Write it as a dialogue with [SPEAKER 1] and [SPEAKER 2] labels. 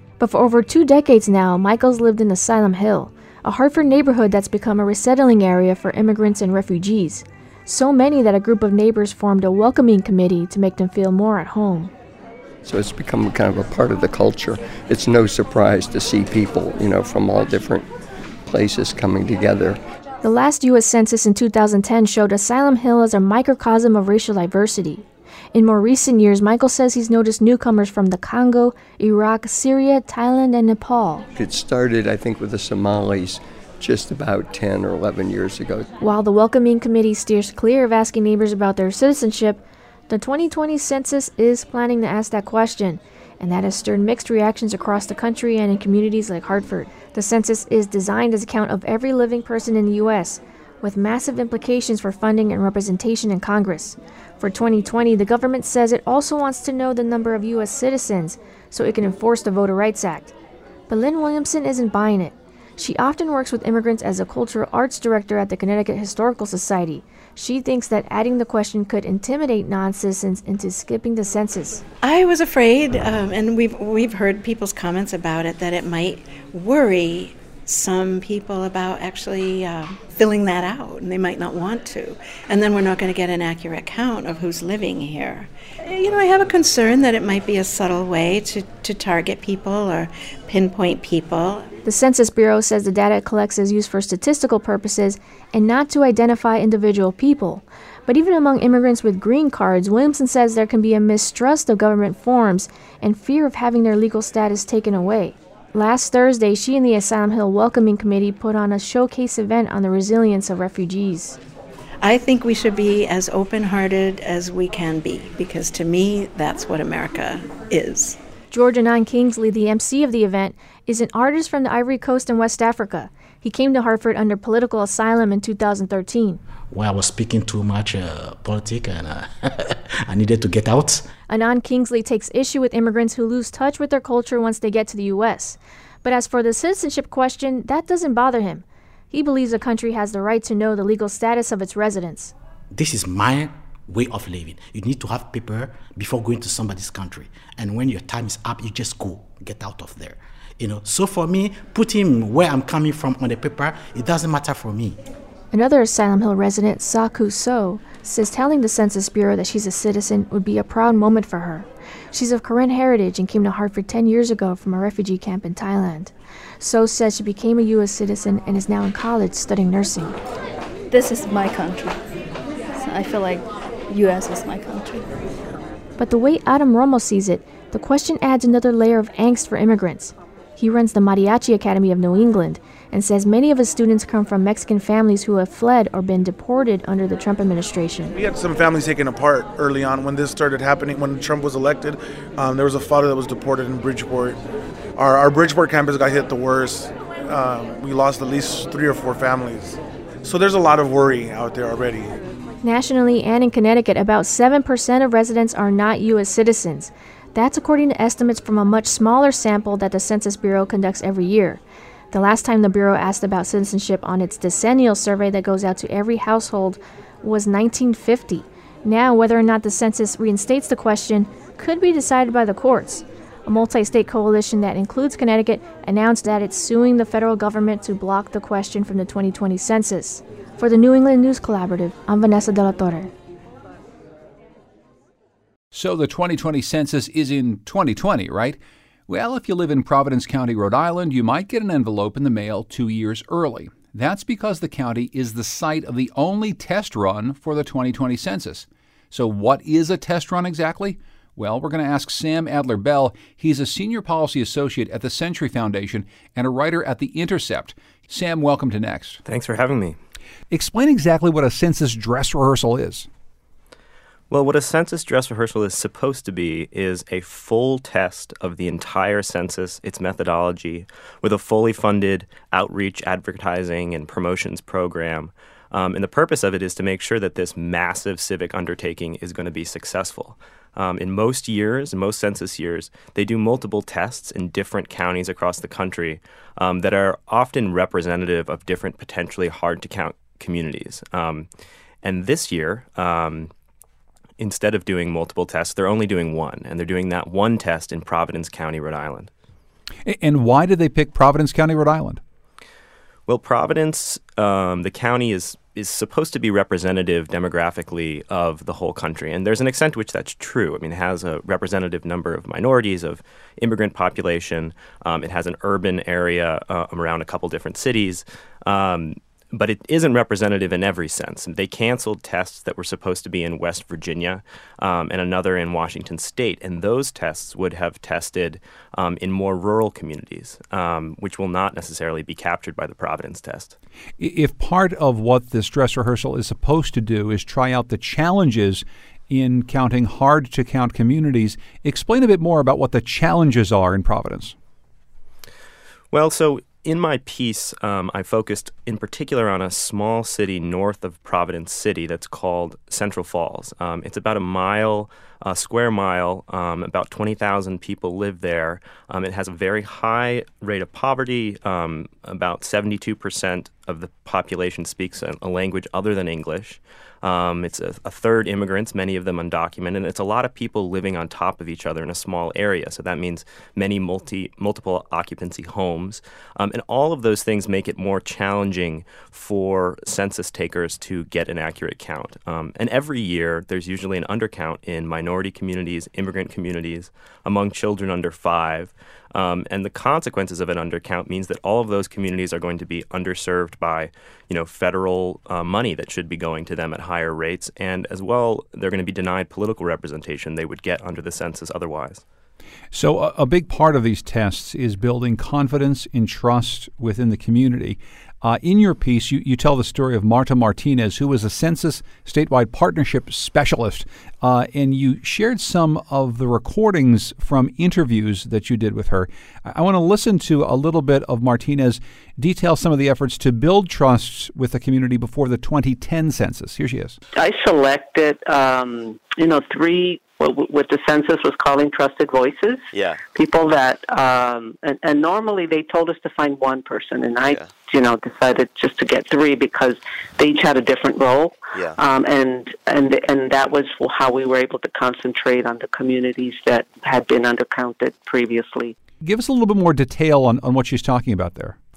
[SPEAKER 1] But for over two decades now, Michael's lived in Asylum Hill, a Hartford neighborhood that's become a resettling area for immigrants and refugees. So many that a group of neighbors formed a welcoming committee to make them feel more at home.
[SPEAKER 2] So it's become kind of a part of the culture. It's no surprise to see people, you know, from all different places coming together.
[SPEAKER 1] The last U.S. Census in 2010 showed Asylum Hill as a microcosm of racial diversity. In more recent years, Michael says he's noticed newcomers from the Congo, Iraq, Syria, Thailand, and Nepal.
[SPEAKER 2] It started, I think, with the Somalis just about 10 or 11 years ago.
[SPEAKER 1] While the Welcoming Committee steers clear of asking neighbors about their citizenship, the 2020 census is planning to ask that question, and that has stirred mixed reactions across the country and in communities like Hartford. The census is designed as a count of every living person in the U.S., with massive implications for funding and representation in Congress. For 2020, the government says it also wants to know the number of U.S. citizens so it can enforce the Voter Rights Act. But Lynn Williamson isn't buying it. She often works with immigrants as a cultural arts director at the Connecticut Historical Society. She thinks that adding the question could intimidate non-citizens into skipping the census.
[SPEAKER 3] I was afraid, um, and we've we've heard people's comments about it, that it might worry some people about actually uh, filling that out, and they might not want to. And then we're not going to get an accurate count of who's living here. You know, I have a concern that it might be a subtle way to, to target people or pinpoint people.
[SPEAKER 1] The Census Bureau says the data it collects is used for statistical purposes and not to identify individual people. But even among immigrants with green cards, Williamson says there can be a mistrust of government forms and fear of having their legal status taken away. Last Thursday, she and the Asylum Hill Welcoming Committee put on a showcase event on the resilience of refugees.
[SPEAKER 3] I think we should be as open hearted as we can be because to me, that's what America is.
[SPEAKER 1] Georgia Anand Kingsley, the MC of the event, is an artist from the Ivory Coast in West Africa. He came to Hartford under political asylum in 2013.
[SPEAKER 4] Well, I was speaking too much uh, politics and uh, I needed to get out.
[SPEAKER 1] Anand Kingsley takes issue with immigrants who lose touch with their culture once they get to the U.S. But as for the citizenship question, that doesn't bother him. He believes a country has the right to know the legal status of its residents.
[SPEAKER 4] This is my way of living. You need to have paper before going to somebody's country. And when your time is up, you just go, get out of there. You know, so for me, putting where I'm coming from on the paper, it doesn't matter for me.
[SPEAKER 1] Another Asylum Hill resident, Saku So, says telling the Census Bureau that she's a citizen would be a proud moment for her. She's of Karen heritage and came to Hartford 10 years ago from a refugee camp in Thailand. So says she became a U.S. citizen and is now in college studying nursing.
[SPEAKER 5] This is my country. So I feel like U.S. is my country.
[SPEAKER 1] But the way Adam Romo sees it, the question adds another layer of angst for immigrants. He runs the Mariachi Academy of New England and says many of his students come from Mexican families who have fled or been deported under the Trump administration.
[SPEAKER 6] We had some families taken apart early on when this started happening. When Trump was elected, um, there was a father that was deported in Bridgeport. Our, our Bridgeport campus got hit the worst. Um, we lost at least three or four families. So there's a lot of worry out there already.
[SPEAKER 1] Nationally and in Connecticut, about 7% of residents are not U.S. citizens. That's according to estimates from a much smaller sample that the Census Bureau conducts every year. The last time the Bureau asked about citizenship on its decennial survey that goes out to every household was 1950. Now, whether or not the census reinstates the question could be decided by the courts. A multi state coalition that includes Connecticut announced that it's suing the federal government to block the question from the 2020 census. For the New England News Collaborative, I'm Vanessa De La Torre.
[SPEAKER 7] So the 2020 census is in 2020, right? Well, if you live in Providence County, Rhode Island, you might get an envelope in the mail two years early. That's because the county is the site of the only test run for the 2020 census. So, what is a test run exactly? Well, we're going to ask Sam Adler Bell. He's a senior policy associate at the Century Foundation and a writer at The Intercept. Sam, welcome to Next.
[SPEAKER 8] Thanks for having me.
[SPEAKER 7] Explain exactly what a census dress rehearsal is.
[SPEAKER 8] Well, what a census dress rehearsal is supposed to be is a full test of the entire census, its methodology, with a fully funded outreach, advertising, and promotions program. Um, and the purpose of it is to make sure that this massive civic undertaking is going to be successful. Um, in most years, in most census years, they do multiple tests in different counties across the country um, that are often representative of different potentially hard to count communities. Um, and this year, um, instead of doing multiple tests, they're only doing one, and they're doing that one test in Providence County, Rhode Island.
[SPEAKER 7] And why did they pick Providence County, Rhode Island?
[SPEAKER 8] Well, Providence, um, the county is is supposed to be representative demographically of the whole country, and there's an extent to which that's true. I mean, it has a representative number of minorities, of immigrant population. Um, it has an urban area uh, around a couple different cities. Um, but it isn't representative in every sense. They canceled tests that were supposed to be in West Virginia um, and another in Washington State, and those tests would have tested um, in more rural communities, um, which will not necessarily be captured by the Providence test.
[SPEAKER 7] If part of what this dress rehearsal is supposed to do is try out the challenges in counting hard to count communities, explain a bit more about what the challenges are in Providence.
[SPEAKER 8] Well, so in my piece, um, I focused in particular on a small city north of Providence City that's called Central Falls. Um, it's about a mile, a square mile. Um, about 20,000 people live there. Um, it has a very high rate of poverty. Um, about 72% of the population speaks a, a language other than English. Um, it's a, a, third immigrants, many of them undocumented. And it's a lot of people living on top of each other in a small area. So that means many multi multiple occupancy homes, um, and all of those things make it more challenging for census takers to get an accurate count. Um, and every year, there's usually an undercount in minority communities, immigrant communities, among children under five. Um, and the consequences of an undercount means that all of those communities are going to be underserved by, you know, federal uh, money that should be going to them at higher rates, and as well, they're going to be denied political representation they would get under the census otherwise.
[SPEAKER 7] So, a, a big part of these tests is building confidence and trust within the community. Uh, in your piece, you, you tell the story of Marta Martinez, who was a census statewide partnership specialist, uh, and you shared some of the recordings from interviews that you did with her. I, I want to listen to a little bit of Martinez detail some of the efforts to build trust with the community before the 2010 census. Here she is.
[SPEAKER 9] I selected, um, you know, three what, what the census was calling trusted voices.
[SPEAKER 8] Yeah.
[SPEAKER 9] People that, um, and, and normally they told us to find one person, and I, yeah. you know, decided just to get three because they each had a different role.
[SPEAKER 8] Yeah.
[SPEAKER 9] Um, and and and that was how we were able to concentrate on the communities that had been undercounted previously.
[SPEAKER 7] Give us a little bit more detail on, on what she's talking about there.